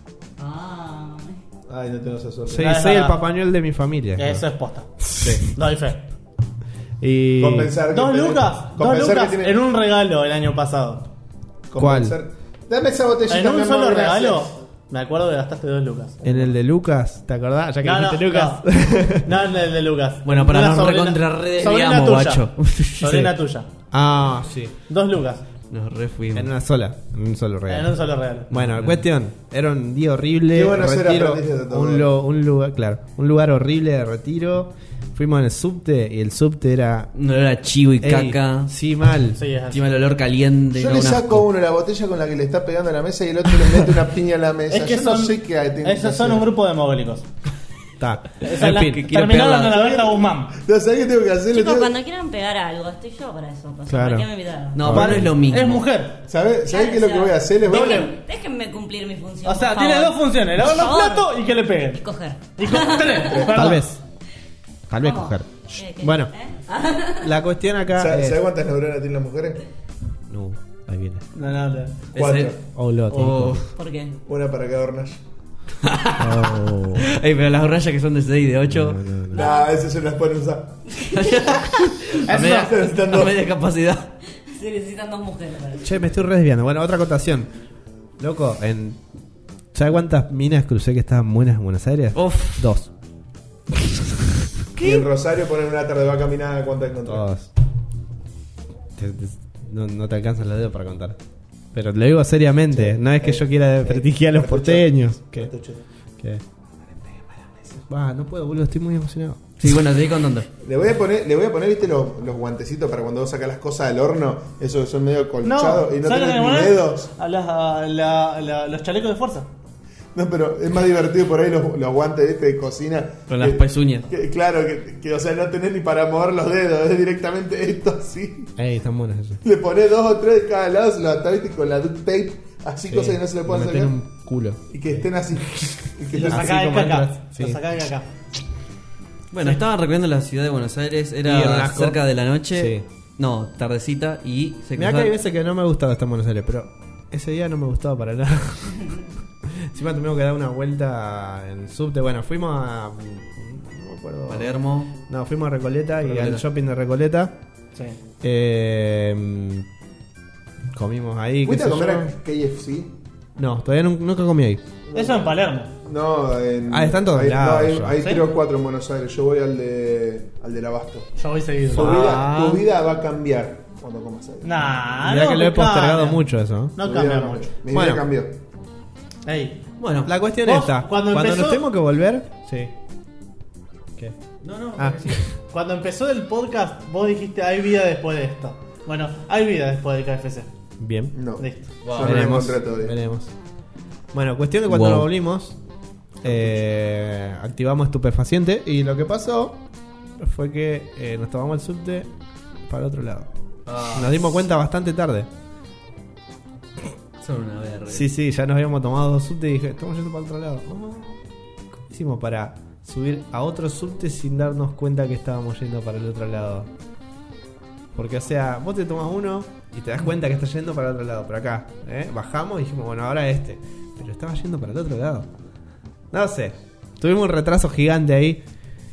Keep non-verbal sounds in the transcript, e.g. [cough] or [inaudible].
Ah. Ay, no tengo esa suerte. Sí, Ah, es soy el verdad. papañol de mi familia. Eso es posta. No hay fe. Y. Compensar que Dos tenés- lucas, dos compensar que lucas tiene- en un regalo el año pasado. compensar- Dame esa botellita. En mi un amor, solo gracias. regalo, me acuerdo que gastaste dos lucas. En el de Lucas, ¿te acordás? Ya que No, no, dijiste Lucas. No, no en el de Lucas. Bueno, para Una nos sobrina- recontra re sobrina desviamos, tuya. guacho. [laughs] Sobrina Sí. tuya. [laughs] ah, sí. Dos lucas Nos refuimos. En una sola. En un solo regalo. en un solo regalo. Bueno, cuestión, era un día horrible. Qué bueno ser retiro, aprendiz de todo. un, lo- un lugar, claro, un lugar horrible de retiro. Fuimos en el subte y el subte era No era chivo y ey, caca. Sí, mal. Sí, es así. Encima el olor caliente. Yo no, le un saco a asco. uno la botella con la que le está pegando a la mesa y el otro le mete una piña a la mesa. Es que Yo son, no sé qué hay, tengo que esos son hacer. un grupo de mogólicos. Está. Esas En las fin, que que quiero Terminaron pegarla. en la venta Guzmán. No, ¿sabés qué tengo que hacer? Le Chicos, tengo- cuando quieran pegar algo, estoy yo para eso. O sea, Claro. ¿Para qué me invitaron? No, pero no es lo mismo. Es mujer. ¿Sabés, Claro, ¿sabés qué es lo o sea, que voy a hacer? Les voy a- Déjenme, déjenme cumplir mi función. O sea, por tiene favor. dos funciones: lavar Por los favor. platos y que le Y [laughs] peguen. coger. Y con- tres. Tal perdón. vez. Tal vez ¿Cómo? coger. ¿Qué- qué- Bueno, eh? [laughs] la cuestión acá Ah, ¿Sabés es- sabés cuántas neuronas tienen las mujeres? No, ahí viene. No, no, no. Cuatro. Ese- Oh, lo Oh. ¿Por qué? Una para cada hornalla. Oh. Ey, pero las hornallas que son de 6 y de [laughs] 8. Nah, esas se las pueden usar. a, [laughs] media, a media capacidad. Se necesitan dos mujeres para eso. Che, me estoy resviando. Bueno, otra acotación. Loco, en ¿Sabes cuántas minas crucé que estaban buenas en Buenos Aires? Uf. Dos. Y en Rosario ponen una tarde va caminada cuántas Ah. encontrás. Todos. Te- te- no, no te alcanzan los dedos para contar. Pero lo digo seriamente, no es eh, que yo quiera prestigiar a los Cartucho. porteños. Que, Cartucho. que- Bah, no puedo, boludo, estoy muy emocionado. Sí, bueno, seguí contando. Le voy a poner, le voy a poner viste, los, los guantecitos para cuando vos sacas las cosas del horno, esos que son medio No, colchados y no ¿sabes lo que tienen me ni molesta? dedos. A las- a la- la- los chalecos de fuerza. No, pero es más divertido por ahí los, los guantes ¿viste? de cocina. Con las Que- pezuñas. que- claro, que, que, o sea, no tenés ni para mover los dedos, es directamente esto [laughs] así. Ey, están buenas esas. Le ponés dos o tres de cada lado, se lo atás ¿viste? con la duct tape, así Sí, cosas que no se le puedan me meten sacar. un culo. Y que estén así. Y que Y lo estén Así sacás de como caca. entras, Lo sí. sacás de caca. Bueno, estaba recorriendo la ciudad de Buenos Aires. Y era un Era asco. cerca de la noche. Sí. No, tardecita. Y se Mirá que cruzaron- hay veces que no me ha gustado estar en Buenos Aires, pero ese día no me gustaba para nada. [laughs] Encima tuvimos que dar una vuelta en subte. Bueno, fuimos a. mm, No me acuerdo. Palermo. No, fuimos a Recoleta y Recoleta. al shopping de Recoleta. Sí. Eh, comimos ahí. qué ¿Fuiste a sé comer yo. a KFC? No, todavía nun- nunca comí ahí. Eso en Palermo. No, en. Ah, está en todos hay, lados, No, hay, yo. hay ¿Sí? tres o cuatro en Buenos Aires. Yo voy al de al del Abasto. Yo voy Tu, seguido. Ah. vida, tu vida va a cambiar cuando comas ahí. Nah, Mirá Ah, no, que lo he no postergado cambia. mucho eso. ¿no? No Tu cambia vida- mucho. Mi vida Bueno. cambió. Ey. Bueno, La cuestión Vos, es esta. cuando Cuando, empezó- nos tenemos que volver. Sí. ¿Qué? No, no. Ah. Cuando empezó el podcast, vos dijiste hay vida después de esto. Bueno, hay vida después del KFC. Bien. No. Listo. Yo no la encontré todavía. veremos. Bueno, cuestión de cuando Wow. nos volvimos. eh, activamos estupefaciente. Y lo que pasó fue que eh, nos tomamos el subte para otro lado. Ah. Nos dimos cuenta bastante tarde. son una verga. Sí, sí, ya nos habíamos tomado dos subtes y dije, estamos yendo para otro lado. Ah, ¿Cómo hicimos para subir a otro subte sin darnos cuenta que estábamos yendo para el otro lado? Porque, o sea, vos te tomas uno y te das Mm. cuenta que estás yendo para el otro lado, pero acá, ¿eh? Bajamos y dijimos, bueno, ahora este. Pero estaba yendo para el otro lado. No sé, tuvimos un retraso gigante ahí